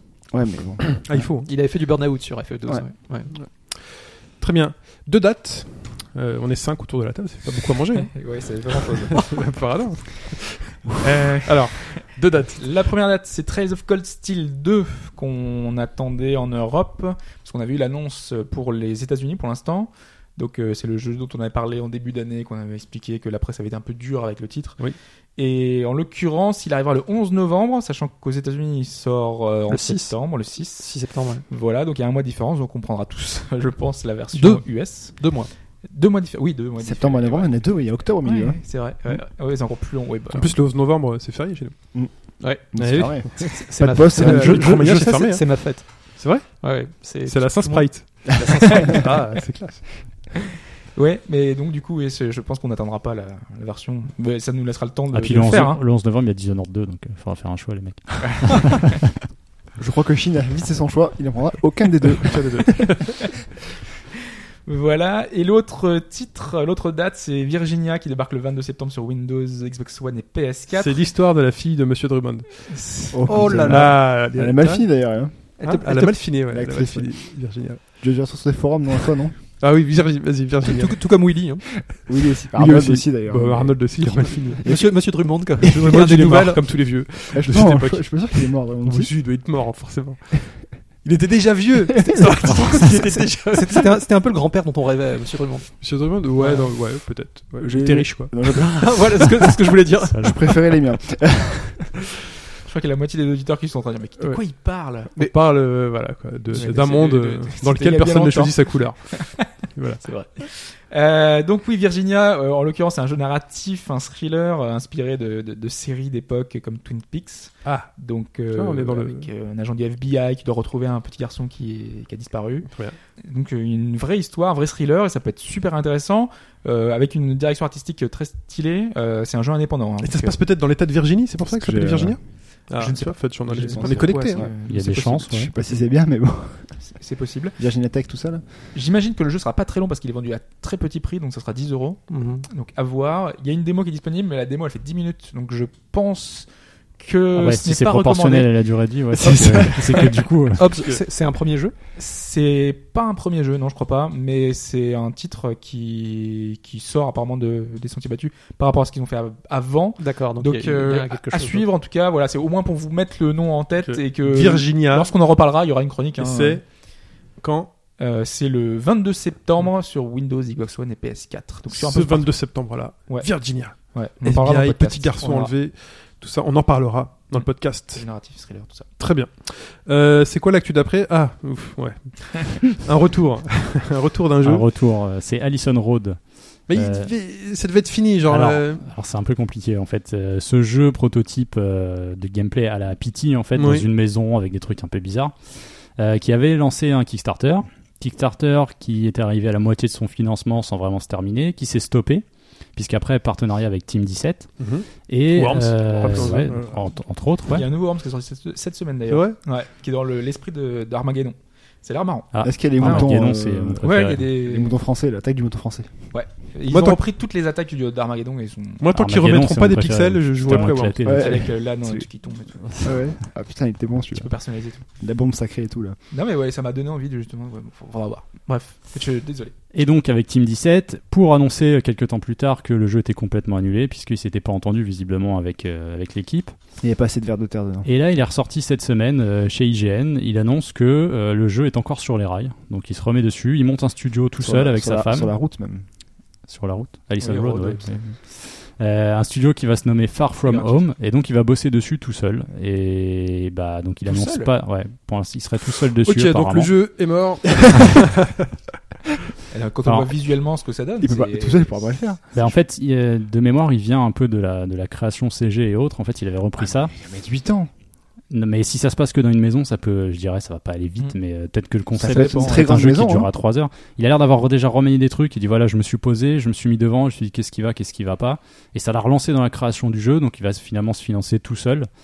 Ouais, mais bon. Ah, il faut. hein. Il avait fait du burn-out sur E FF12. Ouais. ouais. Ouais. Très bien. Deux dates. Euh, on est cinq autour de la table, c'est pas beaucoup à manger. hein. Ouais, c'est vraiment chose. Pardon. Euh, Alors, deux dates. La première date, c'est Trails of Cold Steel 2 qu'on attendait en Europe, parce qu'on avait eu l'annonce pour les États-Unis pour l'instant. Donc euh, c'est le jeu dont on avait parlé en début d'année, qu'on avait expliqué que la presse avait été un peu dure avec le titre. Oui. Et en l'occurrence, il arrivera le 11 novembre, sachant qu'aux États-Unis, il sort euh, en Le 6. septembre, le 6. 6 septembre, ouais. Voilà, donc il y a un mois de différence, donc on prendra tous, je pense, la version Deux. US. deux mois. Deux mois de différence. Oui, deux mois de Septembre, différence. novembre, il y en a deux, il y a octobre hein. au Ouais, milieu. ouais, c'est vrai. Ouais, ouais, c'est encore plus long. Ouais, bah, En plus, le 11 novembre, c'est férié chez nous. Mm. Ouais. hein. Ah oui. C'est pareil. C'est de ma boss, fête. c'est Euh, le je- jeu de je- Romania, je c'est sais, fermé, hein. C'est ma fête. C'est vrai Ouais, ouais, c'est C'est la Saint-Sprite. ah, c'est classe. Ouais, mais donc du coup, oui, c'est- je pense qu'on n'attendra pas la, la version. Mais ça nous laissera le temps de, Ah, puis de le le 11, faire. hein. le 11 novembre, il y a Dishonored 2 donc il faudra faire un choix les mecs. Je crois que Chine a vite fait son choix, il n'en prendra aucun des deux. Voilà. Et l'autre titre, l'autre date, c'est Virginia qui débarque le 22 septembre sur Windows, Xbox One et PS4. C'est l'histoire de la fille de Monsieur Drummond. Oh là putain. là. Ah, Elle est mal finie d'ailleurs. hein. Elle Hein te- elle elle a te- mal fini, ouais. Elle a mal L'actrice, fini. Virginia. Je vais sur ses forums dans la fois, non Ah oui, Virginie, vas-y, Virginie. tout, tout comme Willy. hein. Oui, lui aussi. Lui Arnold aussi. aussi, d'ailleurs. Bah, Arnold aussi, il a mal fini. Monsieur, Monsieur Drummond, quand je Drummond, regarde des il est mort, nouvelles. comme tous les vieux. Ah, je, de cette non, époque. je, je suis pas sûr qu'il est mort. dans le monde. Oui, il doit être mort, hein, forcément. Il était déjà vieux. il était déjà. C'est- C'était un, c'était un peu le grand-père dont on rêvait, Monsieur Drummond. Monsieur Drummond Ouais, non, ouais, peut-être. Ouais, J'ai- T'es riche, quoi. Non, je, voilà ce que, ce que je voulais dire. je préférais les miens. Je crois qu'il y a la moitié des auditeurs qui sont en train de dire mais de Ouais. quoi il parle On parle, euh, voilà, quoi, de- Ouais, d'un c'est- monde de- euh, de- dans c'était il y lequel a bien personne ne longtemps. choisit sa couleur. Voilà. C'est vrai. Euh, donc oui, Virginia, euh, en l'occurrence, c'est un jeu narratif, un thriller euh, inspiré de, de- de séries d'époque comme Twin Peaks. Ah. Donc euh, Ah, on est dans le- avec euh, un agent du FBI qui doit retrouver un petit garçon qui, est- qui a disparu. Très bien. Donc euh, une vraie histoire, un vrai thriller, et ça peut être super intéressant euh, avec une direction artistique euh, très stylée. Euh, c'est un jeu indépendant. hein, Et ça donc, se passe peut-être dans l'état de Virginie, c'est pour ça que ça Parce que s'appelle j'ai- Virginia Ah, je ne sais euh, pas. fait, sur- on euh, je ne sais est- pas on est pourquoi, connectés. c'est- hein. Il y a c'est des possible, chances, Je ouais. sais pas si c'est bien, mais bon. c'est- C'est possible. Virginia Tech, tout ça, là. J'imagine que le jeu sera pas très long parce qu'il est vendu à très petit prix, donc ça sera 10 euros. Mhm. Donc à voir. Il y a une démo qui est disponible, mais la démo elle fait 10 minutes. Donc je pense que Ah ouais, ce si n'est c'est pas proportionnel recommandé. à la durée de vie, ouais, C'est c'est que- c'est que du coup. euh, Hop, c'est c'est un premier jeu. C'est pas un premier jeu, non, je crois pas. Mais c'est un titre qui, qui sort apparemment de, des sentiers battus par rapport à ce qu'ils ont fait av- avant. D'accord, donc, Donc, il y a- il y a euh, quelque à chose. suivre en tout cas. Voilà, c'est au moins pour vous mettre le nom en tête Que- et que Virginia, lorsqu'on en reparlera, il y aura une chronique. hein. c'est quand Euh, c'est le 22 septembre sur Windows, Xbox One et PS4. Donc sur un Ce peu 22 septembre là. Ouais. Virginia. Ouais, on en parlera dans le FBI, podcast. petit garçon On aura- enlevé. Tout ça, on en parlera dans le podcast. Génératif, thriller, tout ça. Très bien. Euh, c'est quoi l'actu d'après Ah, ouf, ouais. un retour. un retour d'un jeu. Un retour, euh, c'est Allison Road. Mais il Euh, devait- ça devait être fini, genre. Alors, euh, alors, c'est un peu compliqué en fait. Euh, ce jeu prototype euh, de gameplay à la Pity en fait, dans Oui. une maison avec des trucs un peu bizarres, euh, qui avait lancé un Kickstarter. Kickstarter qui était arrivé à la moitié de son financement sans vraiment se terminer, qui s'est stoppé, puisqu'après partenariat avec Team 17 mhm. et Worms, euh, rappelons-le. ouais, en- entre autres, Il y ouais. a un nouveau Worms qui est sorti cette, cette semaine C'est d'ailleurs. vrai Ouais, qui est dans le- l'esprit de- d'Armageddon. C'est l'air marrant. Ah, Est-ce qu'il y a les ah, moutons. Armageddon, euh, c'est mon préféré. Ouais, il y a Les des. moutons français, l'attaque du mouton français. Ils Moi, ont tant- repris toutes les attaques du- d'Armageddon et ils sont. Moi, tant qu'ils Armageddon, remettront c'est pas mon des préféré. pixels, je C'est jouerai tellement après Worms. éclaté, Ouais. Avec euh, l'âne C'est- qui tombe et tout. Ah ouais Ah putain, il était bon Tu celui-là. peux personnaliser tout. La bombe sacrée et tout, là. Non mais ouais, ça m'a donné envie de justement. Ouais, bon, faut- faudra voir. Bref, je, désolé. Et donc avec Team 17 pour annoncer euh, quelques temps plus tard que le jeu était complètement annulé puisqu'il s'était pas entendu visiblement avec euh, avec l'équipe. Il n'y avait pas assez de verre de terre dedans. Et là, il est ressorti cette semaine euh, chez IGN. Il annonce que euh, le jeu est encore sur les rails. Donc il se remet dessus. Il monte un studio tout Sur seul la- avec sur sa la- femme. Sur la route, même. Sur la route. Allison Oui, Road, Road, ouais. ouais, c'est- Euh, un studio qui va se nommer Far From Gratuit. Home. Et donc il va bosser dessus tout seul. Et bah, donc il Tout annonce seul pas. Ouais, pour l'instant, il serait tout seul dessus. Ok, donc le apparemment. jeu est mort. Alors, quand on Alors- voit visuellement ce que ça donne, Il peut pas, c'est- tout seul, il pourra pas le faire. Bah, en fait, il, euh, de mémoire, il vient un peu de la, de la création CG et autres. En fait, il avait repris ça. Il avait 8 ans. Non, mais si ça se passe que dans une maison, ça peut, je dirais, ça va pas aller vite, Mm. mais euh, peut-être que le concept peut être une c'est très un grande jeu maison, qui dure hein. à 3 heures. Il a l'air d'avoir déjà remanié des trucs. Il dit voilà, je me suis posé, je me suis mis devant, je me suis dit qu'est-ce qui va, qu'est-ce qui va pas. Et ça l'a relancé dans la création du jeu, donc il va finalement se financer tout seul.